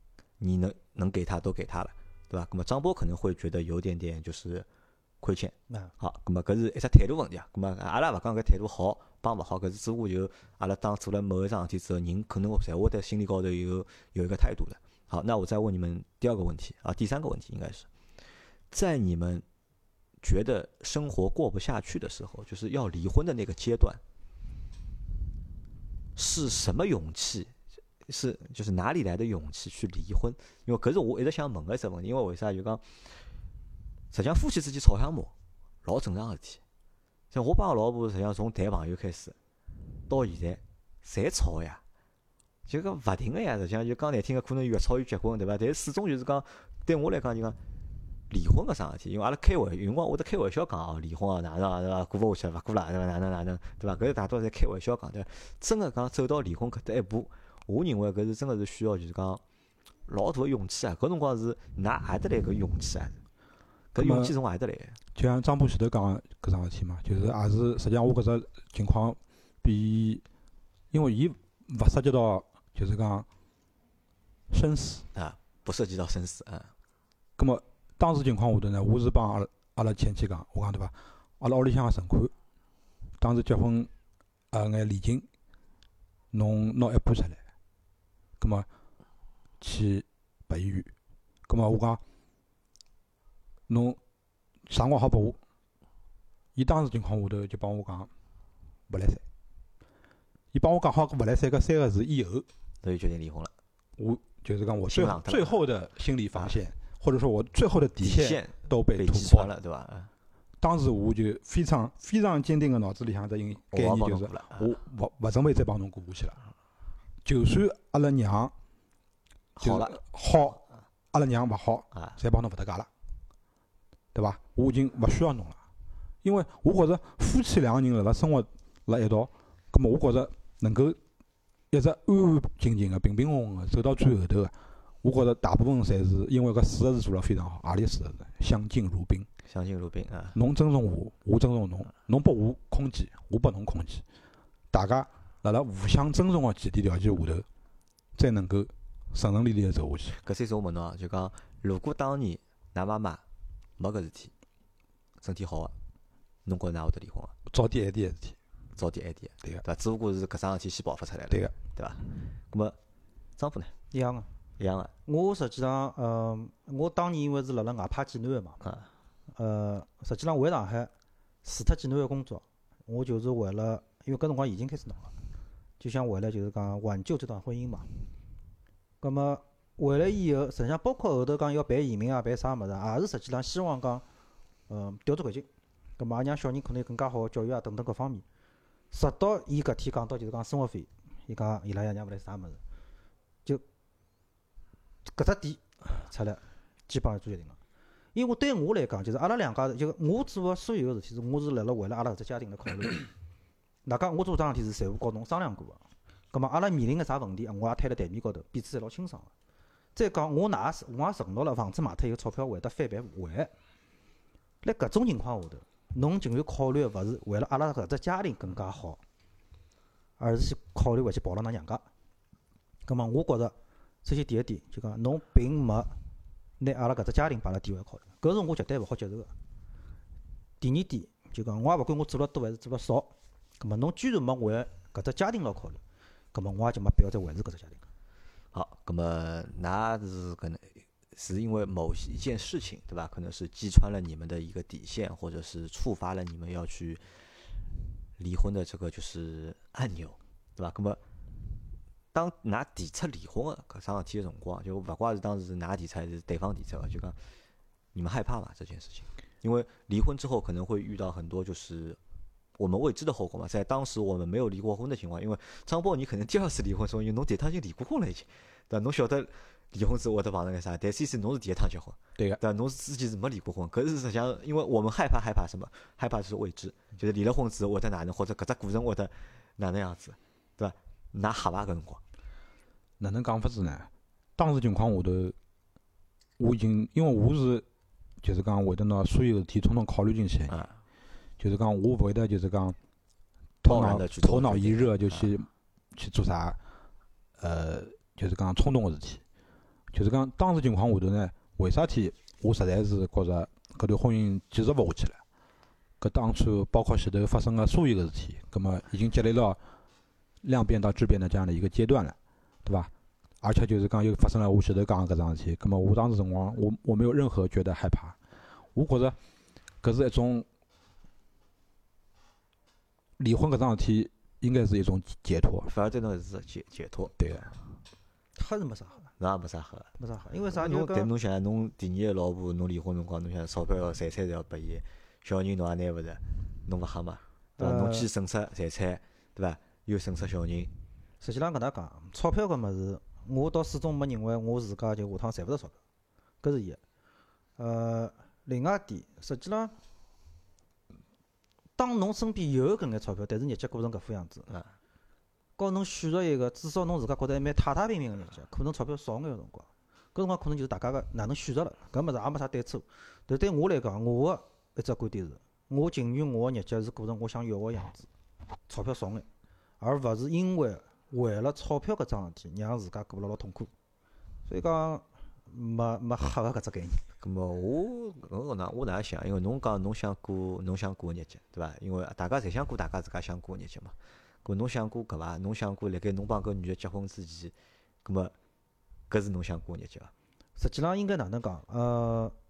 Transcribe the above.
你能能给他都给他了，对吧？那么张波可能会觉得有点点就是亏欠。那好，那么搿是一只态度问题啊。那么阿拉勿讲搿态度好帮勿好，搿是只不过就阿拉当做了某一桩事体之后，人可能侪会在心里高头有有一个态度的。好，那我再问你们第二个问题啊，第三个问题应该是在你们觉得生活过不下去的时候，就是要离婚的那个阶段，是什么勇气？是就是哪里来的勇气去离婚？因为搿是我一直想问个一只问题，因为为啥就讲，实际上夫妻之间吵相骂老正常个事体。像我帮我老婆实际上从谈朋友开始到现在，侪吵个呀，就讲勿停个呀。实际上就讲难听个，可能越吵越结棍，对伐？但是始终就是讲，对我来讲就讲离婚搿桩事体，因为阿拉开玩有辰光会得开玩笑讲哦，离婚啊哪能啊对伐？过勿下去了，勿过了对伐？哪能哪能对伐？搿是大多侪开玩笑讲对伐？真个讲走到离婚搿搭一步，我认为搿是真个是需要就是讲老大个勇气啊！搿辰光是哪何得来搿勇气啊？搿勇气从何得来？就像张波前头讲个搿桩事体嘛，就是也是实际上我搿只情况比，因为伊勿涉及到就是讲生死，啊，不涉及到生死啊。葛么当时情况下头呢，我是帮阿拉阿拉前妻讲，我讲对伐？阿拉屋里向个存款，当时结婚呃眼礼金，侬拿一半出来，葛么去拨医院，葛么我讲侬啥辰光好拨我？伊当时情况下头就帮我讲勿来三，伊帮我讲好勿来三搿三个字以后，所以决定离婚了。我就是讲我最最后的心理防线，或者说我最后的底线线都被被突破了。对伐？嗯当时我就非常非常坚定个脑子里向只一我要概念就是我勿勿准备再帮侬过下去了。就算阿拉娘就是好了好，阿拉娘勿好，啊，侪帮侬勿搭界了，对伐？我已经勿需要侬了，因为我觉着夫妻两个人辣辣生活辣一道，葛末我觉着能够一直安安静静个、平平稳稳个走到最后头个，我觉着大部分侪是因为搿四个字做了非常好，何里四个字？相敬如宾。相敬如宾啊，侬尊重我，我尊重侬，侬拨我空间，我拨侬空间，大家辣辣互相尊重个前提条件下头，再能够顺顺利利个走下去。搿三次我问侬啊，就讲如果当年㑚妈妈没搿事体，身体好个，侬觉着㑚会得离婚伐？早点晚点个事体，早点晚点，对个对伐？只不过是搿桩事体先爆发出来了，对个。对伐？葛末张夫呢，一样个。一样个我实际上，呃，我当年因为是辣辣外派济南个嘛，啊，呃，实际上回上海除脱济南个工作，我就是为了，因为搿辰光已经开始弄了，就想回来就是讲挽救这段婚姻嘛。葛么回来以后，实际上包括后头讲要办移民啊，办啥物事，也是实际上希望讲，呃，调转环境，葛么也让小人可能有更加好个教育啊等等各方面。直到伊搿天讲到就是讲生活费，伊讲伊拉爷娘勿来啥物事，就搿只点出来，基本上做决定了。因为对我来讲，就是阿拉两家头，就我做个所有个事体，是我是辣辣为了阿拉搿只家庭来考虑。哪讲我做桩事体是财务告侬商量过个，葛末阿拉面临个啥问题，我也摊辣台面高头，彼此侪老清爽个。再讲我哪是，我也承诺了，房子卖脱以后钞票会得翻倍还。辣搿种情况下头，侬竟然考虑个勿是为了阿拉搿只家庭更加好，而是去考虑回去跑了㑚娘家。葛末我觉着，首先第一点就讲侬并没拿阿拉搿只家庭摆辣第一位考虑，搿是我绝对勿好接受个。第二点就讲，我也勿管我做了多还是做了少，葛末侬居然没为搿只家庭老考虑，葛末我也就没必要再维持搿只家庭。好，葛末㑚是可能是因为某一件事情，对伐？可能是击穿了你们的一个底线，或者是触发了你们要去离婚的这个就是按钮，对伐？葛末当㑚提出离婚个搿桩事体个辰光，就勿怪是当时是㑚提出还是对方提出个，就讲你们害怕伐？这件事情，因为离婚之后可能会遇到很多就是我们未知的后果嘛。在当时我们没有离过婚的情况，因为张波你可能第二次离婚，所以侬第一趟已经离过婚了已经，对伐？侬晓得离婚之后会得碰着眼啥？但 C C 侬是第一趟结婚，对个，对伐？侬是之前是没离过婚，搿是实际上，因为我们害怕害怕什么？害怕就是未知，就是离了婚之后会得哪能，或者搿只过程会得哪能样子，对伐？㑚吓伐搿辰光？哪能讲法子呢？当时情况下头，我已经因为我是就是讲会得拿所有事体统统考虑进去就是讲我勿会得就是讲头脑头脑一热就啊去去做啥，呃，就是讲冲动个事体。就是讲当时情况下头呢，为啥体我实在是觉着搿段婚姻继续勿下去了？搿当初包括前头发生个所有个事体，葛末已经积累到量变到质变的这样的一个阶段了，对伐？而且就是讲又发生了我前头讲个搿桩事体，葛末我当时辰光我我没有任何觉得害怕，我觉着搿是一种离婚搿桩事体应该是一种解脱，反而对侬是解解脱，对个。黑是没啥好，侬也没啥黑个。没啥好，因为啥？就侬但讲侬想想，侬第二个老婆，侬离婚辰光，侬想钞票要财产侪要拨伊，小人侬也拿勿着，侬勿吓嘛？对伐？侬呃既损失财产，对伐？又损失小人，实际上搿能讲，钞票搿物事，我倒始终没认为我自家就下趟赚勿着钞票，搿是一个。呃，另外一点，实际上，当侬身边有搿眼钞票，但是日脚过成搿副样子啊，告侬选择一个至少侬自家觉得还蛮太太平平个日脚，可能钞票少眼个辰光，搿辰光可能就是大家个哪能选择了，搿物事也没啥对错。但对我来讲，我个一只观点是，我情愿我个日脚是过成我想要个样子，钞票少眼，而勿是因为为了钞票搿桩事体让自家过了老痛苦。所以讲，没没黑个搿只概念。咁么我我哪我哪能想？因为侬讲侬想过侬想过个日脚，对伐？因为大家侪想过大家自家想过个日脚嘛。搿侬想过搿伐？侬想过辣盖侬帮搿女的结婚之前，咁么搿是侬想过个日脚伐？实际浪应该哪能讲？呃，